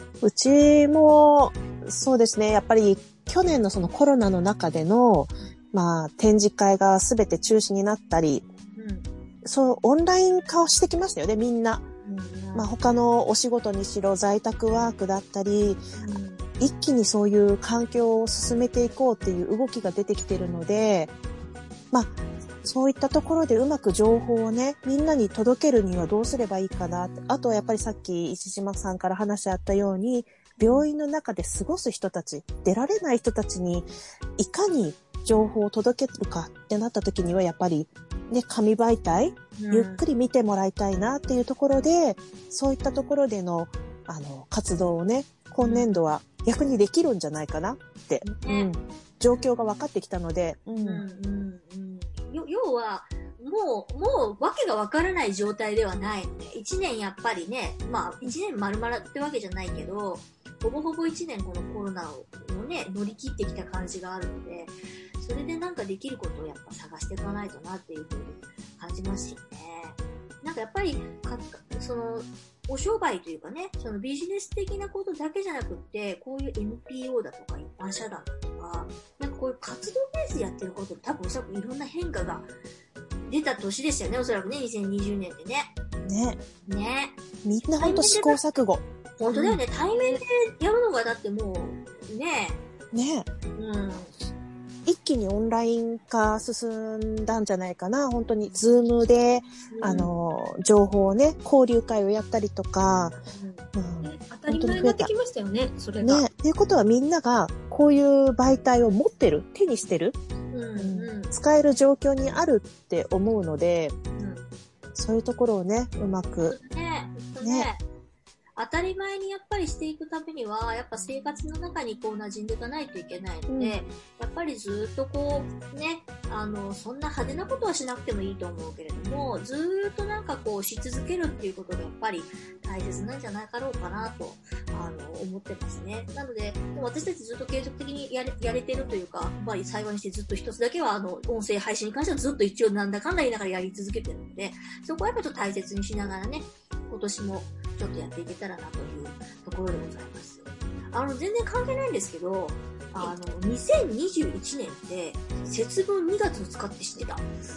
うちも、そうですね、やっぱり去年のそのコロナの中での、まあ、展示会がすべて中止になったり、うん。そう、オンライン化をしてきましたよね、みんな。まあ、あ、他のお仕事にしろ、在宅ワークだったり、一気にそういう環境を進めていこうっていう動きが出てきてるので、まあ、そういったところでうまく情報をね、みんなに届けるにはどうすればいいかなって。あとはやっぱりさっき石島さんから話あったように、病院の中で過ごす人たち、出られない人たちに、いかに情報を届けるかってなった時には、やっぱり、ね、紙媒体、ゆっくり。り見てもらいたいなっていうところで、そういったところでの、あの、活動をね、今年度は逆にできるんじゃないかなって、うねん、状況が分かってきたので、ううんんうんうん。よ要は、もう、もう、わけがわからない状態ではないので、一年やっぱりね、まあ、一年丸々ってわけじゃないけど、ほぼほぼ一年このコロナをね、乗り切ってきた感じがあるので、それでなんかできることをやっぱ探していかないとなっていうふうに感じますしね。なんかやっぱり、かその、お商売というかね、そのビジネス的なことだけじゃなくって、こういう NPO だとか一般社団だとか、なんかこういう活動ベースでやってることで多分おそらくいろんな変化が出た年でしたよね、おそらくね、2020年ってね。ね、ね。みんなほんと試行錯誤。本当だよね、対面でやるのがだってもう、ね、ね、うん。一気にオンライン化進んだんじゃないかな。本当に、ズームで、あ、の、情報をね、交流会をやったりとか、うんね当たり前になってきましたよね、それが。ね、っていうことはみんながこういう媒体を持ってる、手にしてる、うん、うん、使える状況にあるって思うので、うん。そういうところをね、うまく、ね、ね。当たり前にやっぱりしていくためには、やっぱ生活の中にこう馴染んでいかないといけないので、うんやっぱりずっとこう、ね、あの、そんな派手なことはしなくてもいいと思うけれども、ずーっとなんかこうし続けるっていうことがやっぱり大切なんじゃないかろうかなと、あの、思ってますね。なので、でも私たちずっと継続的にやれやれてるというか、まあ幸いにしてずっと一つだけは、あの、音声配信に関してはずっと一応なんだかんだ言いながらやり続けてるので、そこはやっぱちょっと大切にしながらね、今年もちょっとやっていけたらなというところでございます。あの、全然関係ないんですけど、あの、2021年って、節分2月2日って知ってた？